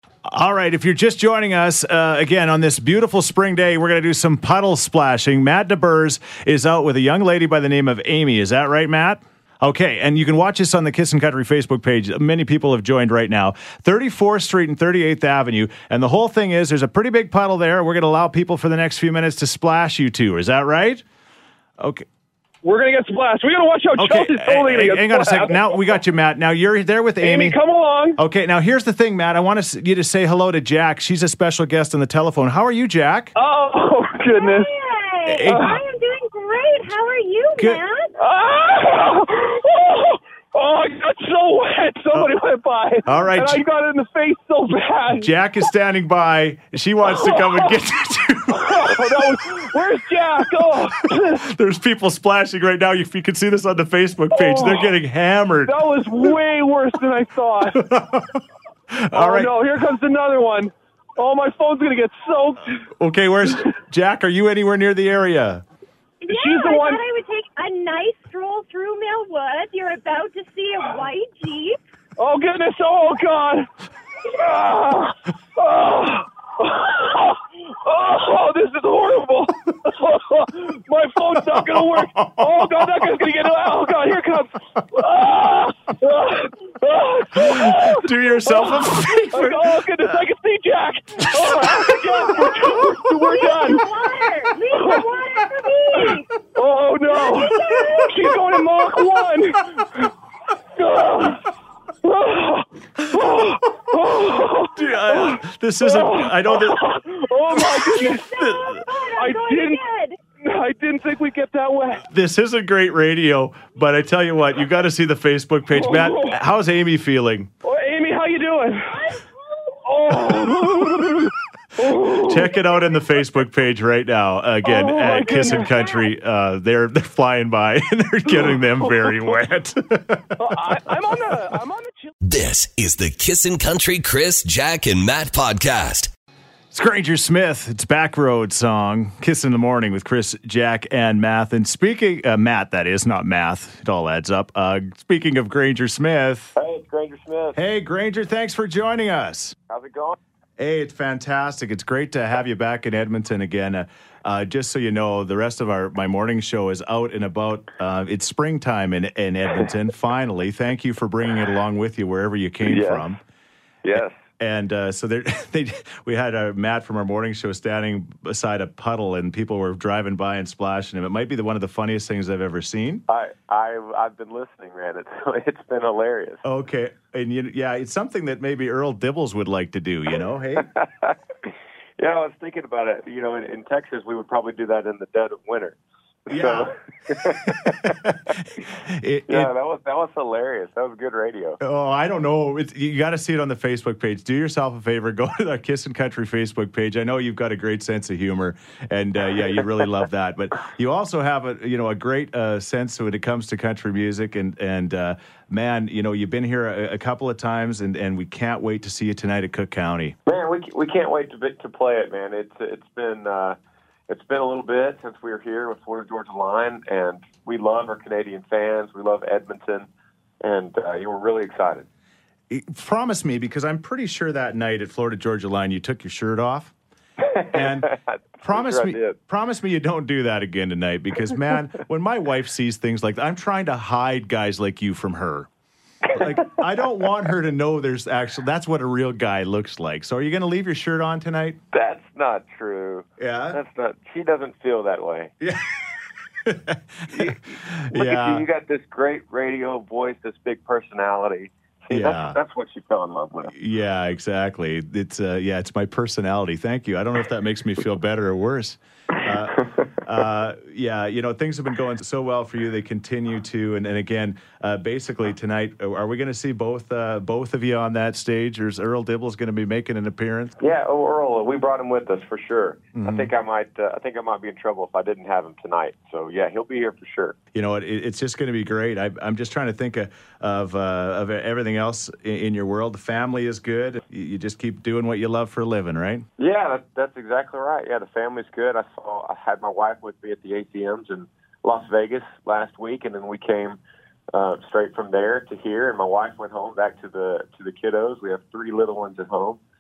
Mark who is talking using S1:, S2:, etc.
S1: All right, if you're just joining us uh, again on this beautiful spring day, we're going to do some puddle splashing. Matt DeBurs is out with a young lady by the name of Amy. Is that right, Matt? Okay, and you can watch this on the Kissin' Country Facebook page. Many people have joined right now. 34th Street and 38th Avenue. And the whole thing is there's a pretty big puddle there. We're going to allow people for the next few minutes to splash you two. Is that right? Okay.
S2: We're gonna get splashed. We gotta watch out.
S1: Okay,
S2: Chelsea's totally gonna
S1: hang,
S2: get
S1: hang on a second. Now we got you, Matt. Now you're there with Amy.
S2: Amy, come along.
S1: Okay, now here's the thing, Matt. I want us- you to say hello to Jack. She's a special guest on the telephone. How are you, Jack?
S2: Oh goodness.
S3: Hey,
S1: Hey.
S3: I am doing great. How are you,
S1: Good.
S3: Matt?
S2: Ah! Oh, oh, I got so wet. Somebody oh. went by.
S1: All right.
S2: And I got it in the face so bad.
S1: Jack is standing by. She wants to come and get you. too.
S2: Oh, that was, where's Jack? Oh,
S1: There's people splashing right now. If you can see this on the Facebook page, they're
S2: Oh.
S1: getting hammered.
S2: that was way worse than I thought.
S1: All
S2: oh
S1: right.
S2: no, here comes another one. Oh, my phone's gonna get soaked.
S1: Okay, where's Jack? Are you anywhere near the area?
S3: Yeah,
S2: She's the
S3: I
S2: one-
S3: thought I would take a nice stroll through Millwood. You're about to see a white Jeep.
S2: Oh goodness! Oh god! Ah! Oh, oh, this is horrible! My phone's not gonna work. Oh god, that guy's gonna get it. Oh god, here it comes. Ah! Ah! Ah!
S1: Do yourself a favor.
S2: Oh goodness, I can see Jack. Oh, Jack, we're, we're done.
S3: Water! Leave the water for me!
S2: Oh no, she's going to Mach one. Ah! Ah! Ah!
S1: Dude, uh, this isn't. I know that.
S2: Oh my goodness!
S3: I'm
S2: I
S3: going
S2: didn't- I didn't think we'd get that wet.
S1: This isn't great radio, but I tell you what, you got to see the Facebook page. Matt, how's Amy feeling?
S2: Oh, Amy, how you doing? Oh.
S1: Check it out on the Facebook page right now. Again,
S2: Oh,
S1: at Kissin'
S2: goodness.
S1: Country, uh, they're they're flying by and they're getting them very wet.
S2: I, I'm on the I'm on the chill.
S4: This is the Kissin' Country Chris, Jack, and Matt podcast.
S1: It's Granger Smith. It's Backroad song, "Kiss in the Morning" with Chris, Jack, and Math. And speaking, uh, Matt, that is not math. It all adds up. Uh, speaking of Granger Smith,
S2: Hey, it's Granger Smith.
S1: hey Granger, thanks for joining us.
S2: How's it going?
S1: Hey, it's fantastic. It's great to have you back in Edmonton again. Uh, uh, just so you know, the rest of our my morning show is out and about. Uh, it's springtime in in Edmonton. Finally, thank you for bringing it along with you wherever you came
S2: Yes.
S1: from.
S2: Yes.
S1: And uh, so there, they, we had a Matt from our morning show standing beside a puddle, and people were driving by and splashing him. It might be the, one of the funniest things I've ever seen.
S5: I, I I've been listening, man. It's it's been hilarious.
S1: Okay, and you, yeah, it's something that maybe Earl Dibbles would like to do. You know, hey,
S5: yeah, I was thinking about it. You know, in, in Texas, we would probably do that in the dead of winter.
S1: Yeah. It-
S5: yeah,
S1: it-
S5: that was that was hilarious. That was good radio.
S1: Oh, I don't know. It's, you got to see it on the Facebook page. Do yourself a favor. Go to the Kissin' Country Facebook page. I know you've got a great sense of humor, and uh, yeah, you really love that. But you also have a you know a great uh, sense when it comes to country music. And and uh, man, you know you've been here a, a couple of times, and, and we can't wait to see you tonight at Cook County.
S5: Man, we we can't wait to to play it, man. It's it's been uh, it's been a little bit since we were here with Florida Georgia Line, and we love our Canadian fans. We love Edmonton, and uh, yeah, we're really excited.
S1: Promise me, because I'm pretty sure that night at Florida Georgia Line you took your shirt off. And promise
S5: sure
S1: me, promise me you don't do that again tonight. Because man, when my wife sees things like that, I'm trying to hide guys like you from her. Like I don't want her to know there's actually that's what a real guy looks like. So are you going to leave your shirt on tonight?
S5: That's not true.
S1: Yeah,
S5: that's not. She doesn't feel that way.
S1: Yeah.
S5: Look
S1: Yeah.
S5: at you. You got this great radio voice, this big personality. See,
S1: Yeah.
S5: that's, that's what she fell in love with.
S1: Yeah, exactly. It's uh, yeah, it's my personality. Thank you. I don't know if that makes me feel better or worse. Uh, uh, yeah, you know things have been going so well for you. They continue to, and, and again, uh, basically tonight, are we going to see both uh, both of you on that stage, or is Earl Dibbles going to be making an appearance?
S5: Yeah, oh, Earl, we brought him with us for sure. I
S1: Mhm.
S5: think I might. Uh, I think I might be in trouble if I didn't have him tonight. So yeah, he'll be here for sure.
S1: You know, it, it's just going to be great. I, I'm just trying to think of of, uh, of everything else in, in your world. The family is good. You, you just keep doing what you love for a living, right?
S5: Yeah, that, that's exactly right. Yeah, the family's good. I saw. I had my wife with me at the ACMs in Las Vegas last week, and then we came uh, straight from there to here. And my wife went home back to the to the kiddos. We have three little ones at home,